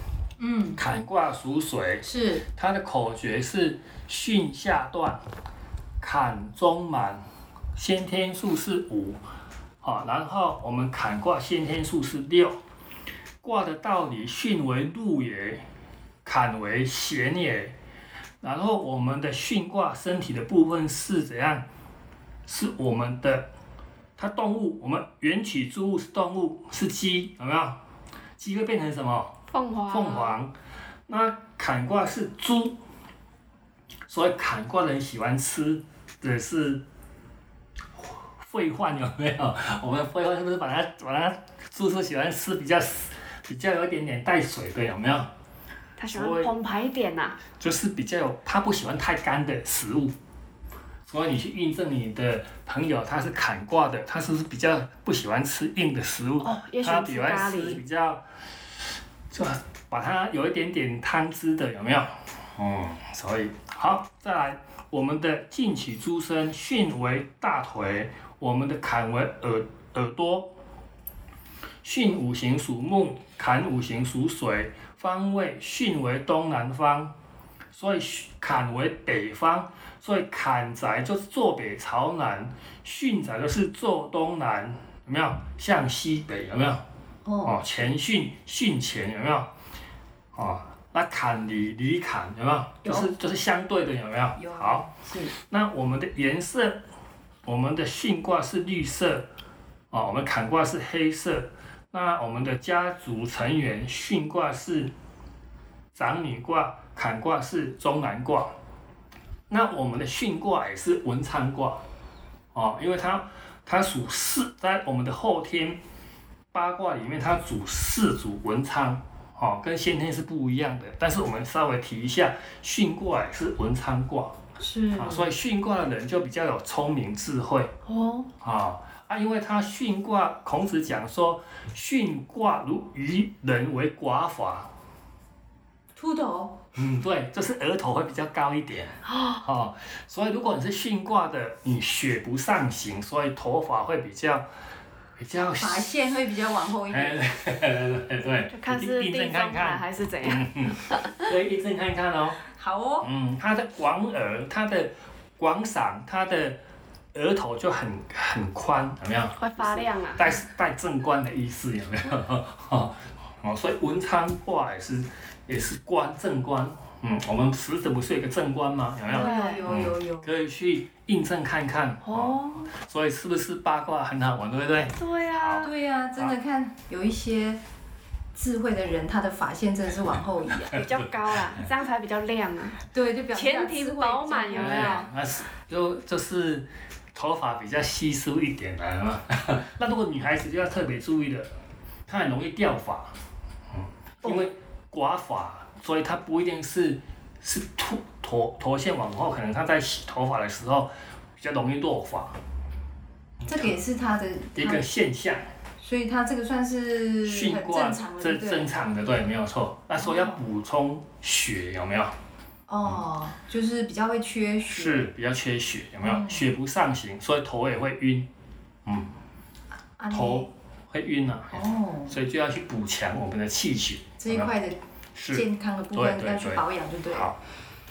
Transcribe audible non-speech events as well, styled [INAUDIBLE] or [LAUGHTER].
嗯，坎卦属水，是它的口诀是巽下段，坎中满，先天数是五，好，然后我们坎卦先天数是六，卦的道理巽为入也，坎为咸也，然后我们的巽卦身体的部分是怎样？是我们的，它动物，我们原起之物是动物，是鸡，有没有？鸡会变成什么？凤凰凤凰，那坎卦是猪，所以坎卦人喜欢吃的是废患有没有？ [LAUGHS] 我们废患是不是把它把它猪是喜欢吃比较比较有一点点带水的有没有？他喜欢所以澎湃一点呐、就是比较有他不喜欢太干的食物。所以你去印证你的朋友他是坎卦的，他是不是比较不喜欢吃硬的食物？哦，也喜它欢比吃较咖是喱比较，就把它有一点点汤汁的，有没有？嗯，所以好，再来我们的进取诸身，巽为大腿，我们的坎为耳耳朵。巽五行属木，坎五行属水，方位巽为东南方，所以巽坎为北方，所以坎宅就是坐北朝南，巽宅就是坐东南，有没有？向西北有没有？哦，哦，前巽巽前有没有？哦，那坎离离坎有没有？有就是就是相对的有没有？有好，，是那我们的颜色我们的巽卦是绿色，啊，我们坎卦是黑色。那我们的家族成员，巽卦是长女卦，坎卦是中男卦。那我们的巽卦也是文昌卦，哦，因为它它属四，在我们的后天八卦里面，它主四主文昌，哦，跟先天是不一样的。但是我们稍微提一下，巽卦也是文昌卦，是啊，所以巽卦的人就比较有聪明智慧哦，啊啊，因为他巽卦，孔子讲说，巽卦如于人为寡法，秃头嗯，对，就是额头会比较高一点啊，哦，所以如果你是巽卦的，你血不上行，所以头发会比较比较，发线会比较往后一点。哎， [LAUGHS] 对对，就看一是定地中正看海看，嗯还是怎样。所以印证看看哦。好哦，嗯，他的广耳，他的广嗓，他的额头就很很宽，有没有？会发亮啊！带带正官的意思有没有？ [LAUGHS] 哦，哦所以文昌卦也是也是官正官，嗯，我们十子不是有一个正官吗？有没有？对，啊有有有，可以去印证看看哦。哦，所以是不是八卦很好玩，对不对？对嗯啊，对呀、真的看有一些智慧的人，他的发线真的是往后移 [LAUGHS] 啊。比较高啦，这样才比较亮啊。对，就表示他前庭智慧饱满有没有哎那是就就是头发比较稀疏一点的嘛。 [LAUGHS] 那如果女孩子就要特别注意了，她很容易掉发，嗯，因为刮发，所以她不一定是是秃头头线往后，可能她在洗头发的时候比较容易落发这个也是他的一个现象，所以他这个算嗯是训很卦正常的，对正不对？正常的对，没有错。那时候要补充血有没有？哦，就是嗯比较会缺血。是比较缺血有没有？血不上行，所以头也会晕，嗯，啊你头会晕啊。哦，所以就要去补强我们的气血这一块的是，健康的部对分对要去保养，就对了。好，